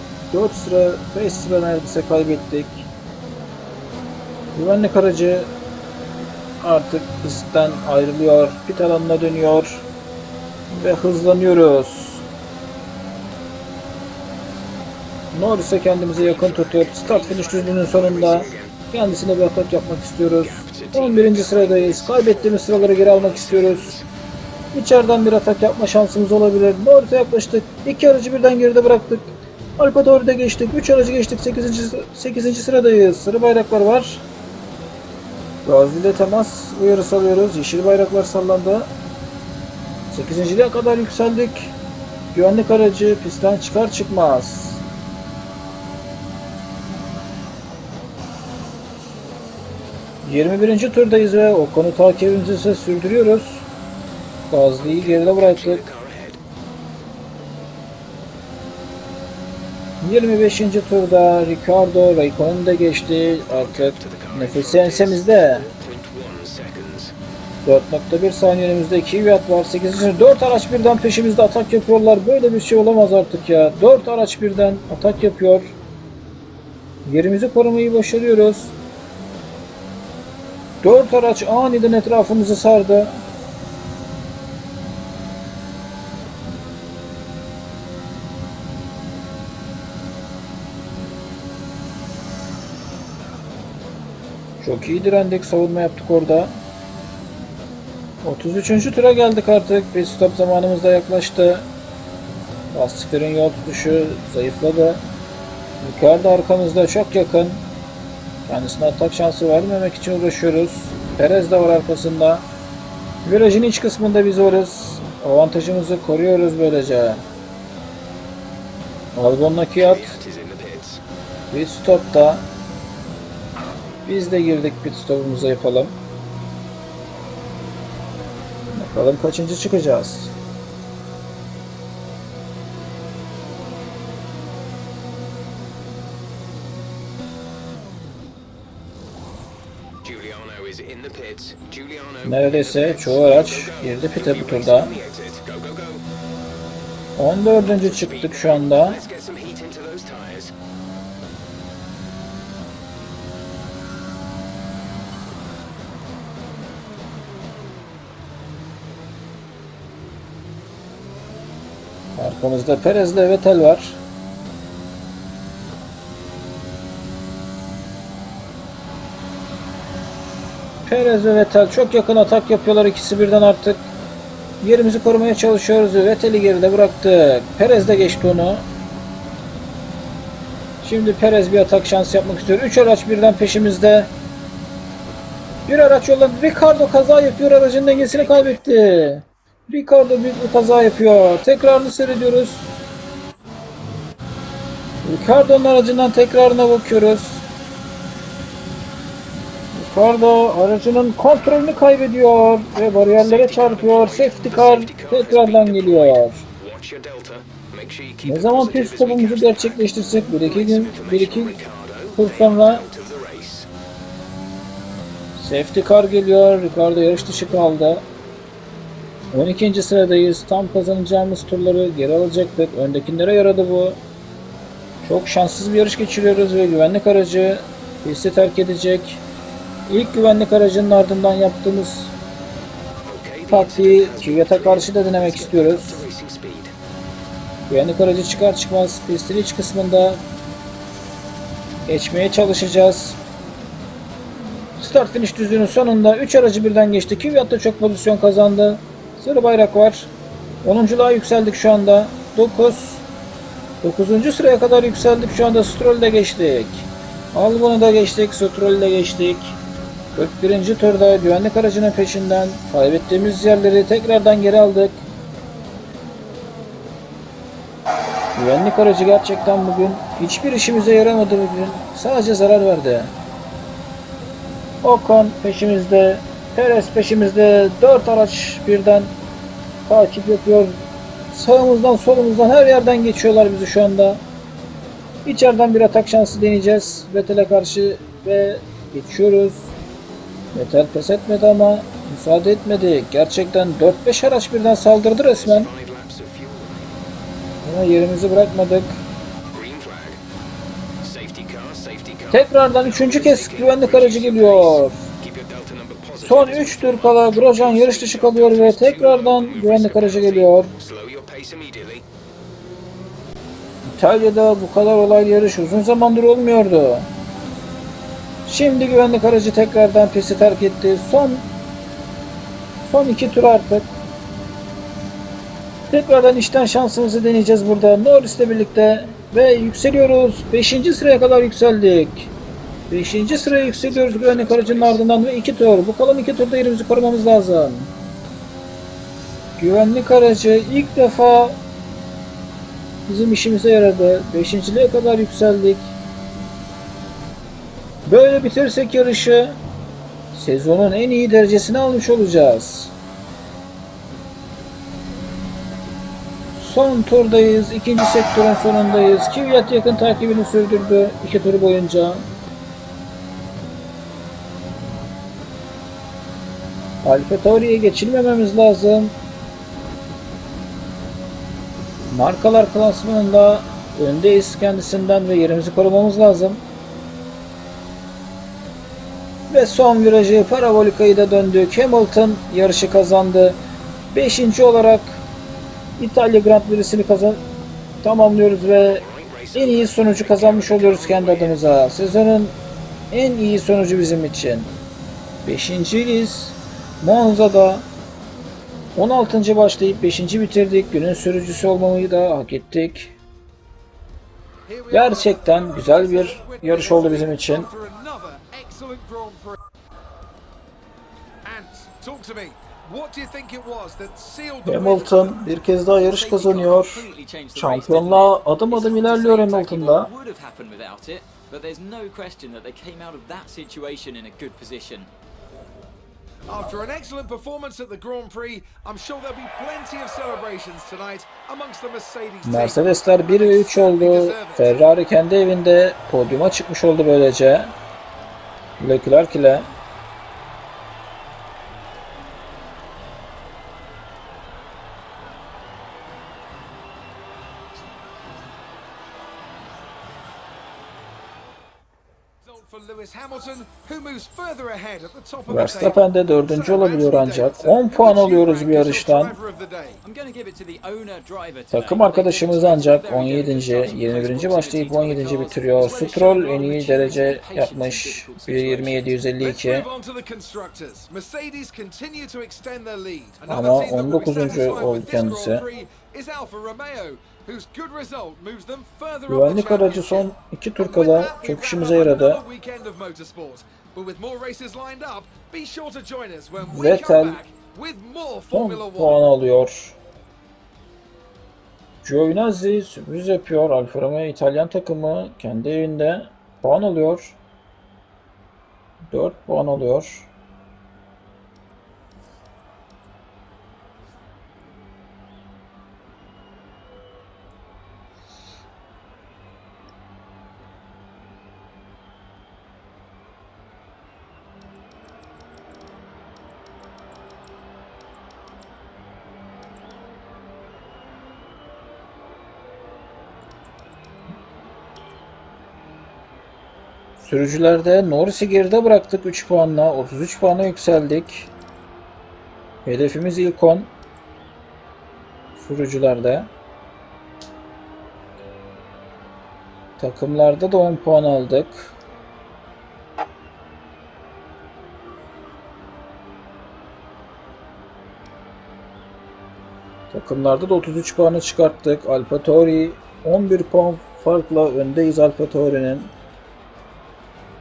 4 sıra, 5 sıra neredeyse kaybettik. Güvenlik aracı artık pistten ayrılıyor. Pit alanına dönüyor. Ve hızlanıyoruz. Norris'e kendimize yakın tutup start finish düzlüğünün sonunda kendisine bir atak yapmak istiyoruz. 11. sıradayız. Kaybettiğimiz sıraları geri almak istiyoruz. İçeriden bir atak yapma şansımız olabilir. Norris'e yaklaştık. İki aracı birden geride bıraktık. Alfa Tauri'de geçtik. 3 aracı geçtik. 8. 8. sıradayız. Sarı bayraklar var. Gazi ile temas uyarısı alıyoruz. Yeşil bayraklar sallandı. 8.liğe kadar yükseldik. Güvenlik aracı pistten çıkar çıkmaz. ...21. turdayız ve o konu takibimizi sürdürüyoruz. Gazli'yi geride bıraktık. The car ahead. 25. turda Ricardo Raikkonen'i de geçti. Artık nefesi ensemizde. 4.1 seconds. 4.1 saniye önümüzde Kvyat var. 8. 4 araç birden peşimizde atak yapıyorlar. Böyle bir şey olamaz artık ya. 4 araç birden atak yapıyor. Yerimizi korumayı başarıyoruz. 4 araç aniden etrafımızı sardı. Çok iyi direndik, savunma yaptık orada. 33. tura geldik artık. Pit stop zamanımız da yaklaştı. Lastiklerin yol tutuşu zayıfladı. Ricardo arkamızda çok yakın. Kendisine atak şansı vermemek için uğraşıyoruz. Perez de var arkasında. Virajın iç kısmında biz varız. Avantajımızı koruyoruz böylece. Albon Nakiyat Kvyat is in the pits. pit stopta. Biz de girdik pit stopumuza yapalım. Bakalım kaçıncı çıkacağız. Neredeyse çoğu araç girdi pite bu turda. On the exit. Go, go, go. 14. çıktık şu anda. Arkamızda Perez ile Vettel var. Perez ve Vettel çok yakın atak yapıyorlar ikisi birden artık. Yerimizi korumaya çalışıyoruz. Vettel'i geride bıraktık. Perez de geçti onu. Şimdi Perez bir atak şansı yapmak istiyor. 3 araç birden peşimizde. Bir araç yolladı. Ricardo kaza yapıyor. Aracın dengesini kaybetti. Ricardo büyük bir kaza yapıyor. Tekrarını seyrediyoruz. Ricardo'nun aracından tekrarına bakıyoruz. Ricardo aracının kontrolünü kaybediyor ve bariyerlere çarpıyor. Safety car tekrardan geliyor. Ne zaman we stopumuzu gerçekleştirsek bir iki gün bir iki tur sonra. Safety car geliyor. Ricardo yarış dışı kaldı. 12. sıradayız. Tam kazanacağımız turları geri alacaktık. Öndekilere yaradı bu. Çok şanssız bir yarış geçiriyoruz ve güvenlik aracı pisti terk edecek. İlk güvenlik aracının ardından yaptığımız taktiği Kvyat'a karşı da denemek istiyoruz. Güvenlik aracı çıkar çıkmaz pistin iç kısmında geçmeye çalışacağız. Start finish düzlüğünün sonunda 3 aracı birden geçti. Kvyat da çok pozisyon kazandı. Sarı bayrak var. 10'unculuğa yükseldik şu anda. 9 9. sıraya kadar yükseldik. Şu anda Stroll'de geçtik. Albon'u da geçtik. Stroll'de de geçtik. 41. turda güvenlik aracının peşinden kaybettiğimiz yerleri tekrardan geri aldık. Güvenlik aracı gerçekten bugün hiçbir işimize yaramadı bugün. Sadece zarar verdi. Ocon peşimizde, Perez peşimizde, 4 araç birden takip yapıyor. Sağımızdan solumuzdan her yerden geçiyorlar bizi şu anda. İçeriden bir atak şansı deneyeceğiz Vettel'e karşı ve geçiyoruz. Vettel pes etmedi ama müsaade etmedi. Gerçekten 4-5 araç birden saldırdı resmen. Ama yerimizi bırakmadık. Tekrardan üçüncü kez güvenlik aracı geliyor. Son as we 3 tur kala Grosjean yarış dışı kalıyor ve tekrardan güvenlik aracı geliyor. İtalya'da bu kadar olaylı yarış uzun zamandır olmuyordu. Şimdi güvenlik aracı tekrardan pisti terk etti. Son son iki tur artık. Tekrardan işten şansımızı deneyeceğiz burada. Norris'le birlikte ve yükseliyoruz. 5. sıraya kadar yükseldik. 5. sıraya yükseliyoruz güvenlik aracının ardından ve 2 tur. Bu kalan 2 turda yerimizi korumamız lazım. Güvenlik aracı ilk defa bizim işimize yaradı. Beşinciliğe kadar yükseldik. Böyle bitirsek yarışı sezonun en iyi derecesini almış olacağız. Son turdayız. ikinci sektörün sonundayız. Kvyat yakın takibini sürdürdü iki tur boyunca. Alfa Tauri'ye geçilmememiz lazım. Markalar klasmanında öndeyiz kendisinden ve yerimizi korumamız lazım. Ve son virajı parabolikayı da döndük. Hamilton yarışı kazandı. 5. olarak İtalya Grand Prix'sini kazan tamamlıyoruz ve en iyi sonucu kazanmış oluyoruz kendi adımıza. Sezonun en iyi sonucu bizim için. 5.yiz. Monza'da 16. başlayıp 5. bitirdik. Günün sürücüsü olmamayı da hak ettik. Gerçekten güzel bir yarış oldu bizim için. Hamilton bir kez daha yarış kazanıyor. Şampiyonluğa adım adım ilerliyor Hamilton'da. but there's no question that they came out of that situation in a good position. After an excellent performance at the Grand Prix, I'm sure there'll be plenty of celebrations tonight amongst the Mercedes. Mercedesler 1 ve 3 oldu. Ferrari kendi evinde podyuma çıkmış oldu böylece. Leclerc ile Verstappen de dördüncü olabiliyor ancak. Davidson, 10 puan alıyoruz bir yarıştan. Takım arkadaşımız ancak very 17. good starting 21. place başlayıp proximity 17. to the bitiriyor. Stroll en iyi derece yapmış. in difficult situations. 1.27.52. Let's move on to the constructors. Mercedes continue to extend their lead. Ama Another team that will be 19. satisfied oldu kendisi. Güvenlik aracı son championship. 2 And tur kala çok işimize yaradı. Vettel come back with more 10 Formula puan alıyor. Giovinazzi sürpriz yapıyor. Alfa Romeo İtalyan takımı kendi evinde puan alıyor. 4 puan alıyor. Sürücülerde Norris'i geride bıraktık 3 puanla. 33 puana yükseldik. Hedefimiz ilk 10. Sürücülerde. Takımlarda da 10 puan aldık. Takımlarda da 33 puanı çıkarttık. Alfa Tauri 11 puan farkla öndeyiz Alfa.